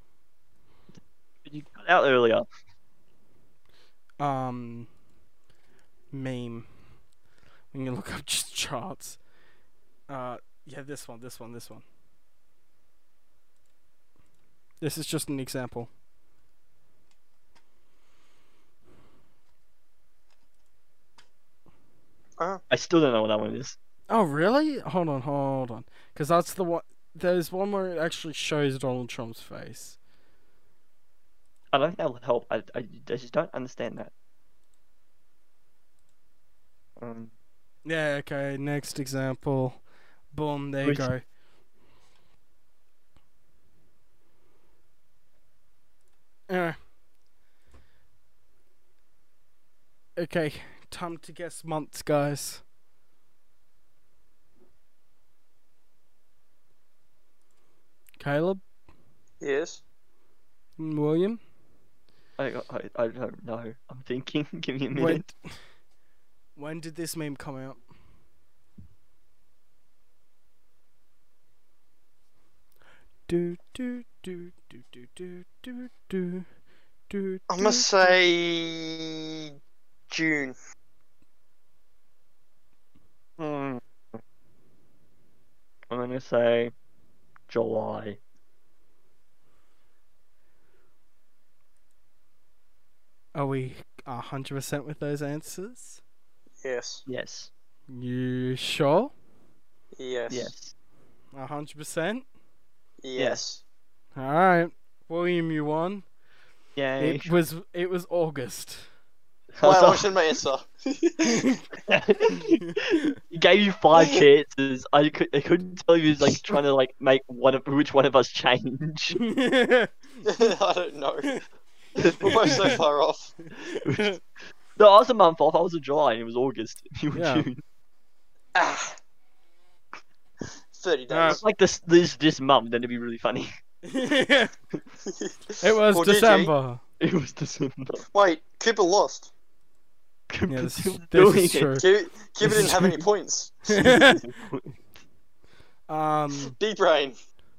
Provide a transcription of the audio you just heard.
You cut out earlier. Um, meme. We can look up just charts. Uh, yeah, this one, this one, this one. This is just an example. I still don't know what that one is. Oh, really? Hold on, hold on. Because that's the one. There's one where it actually shows Donald Trump's face. I don't think that'll help. I, I, I just don't understand that. Um, Yeah, okay, next example. Boom, there you Which- go. Yeah. Okay, time to guess months, guys. Caleb, Yes. William? I, I, I don't know. I'm thinking. Give me a minute. When, when did this meme come out? Do, do, do, do, do, do, do, do, do, I do, must do. say June. Hmm. Mm. I'm gonna say July. Are we 100% with those answers? Yes. Yes. You sure? Yes. Yes. Yes. 100%? Yes. Alright. William, you won. Yay. It was it was August. Why Also- I should my answer. he gave you five chances. I could I couldn't tell you he was like trying to like make one of which one of us change. I don't know. We're both so far off. No, I was a month off. I was in July and it was August. You were Yeah. June. Ah. Thirty Ah. days. Like this this this month, then it'd be really funny. it was Or did you? December. It was December. Wait, Cooper lost. Yeah, this, Still this doing is it. true. Cooper didn't have any points. um, Deep brain.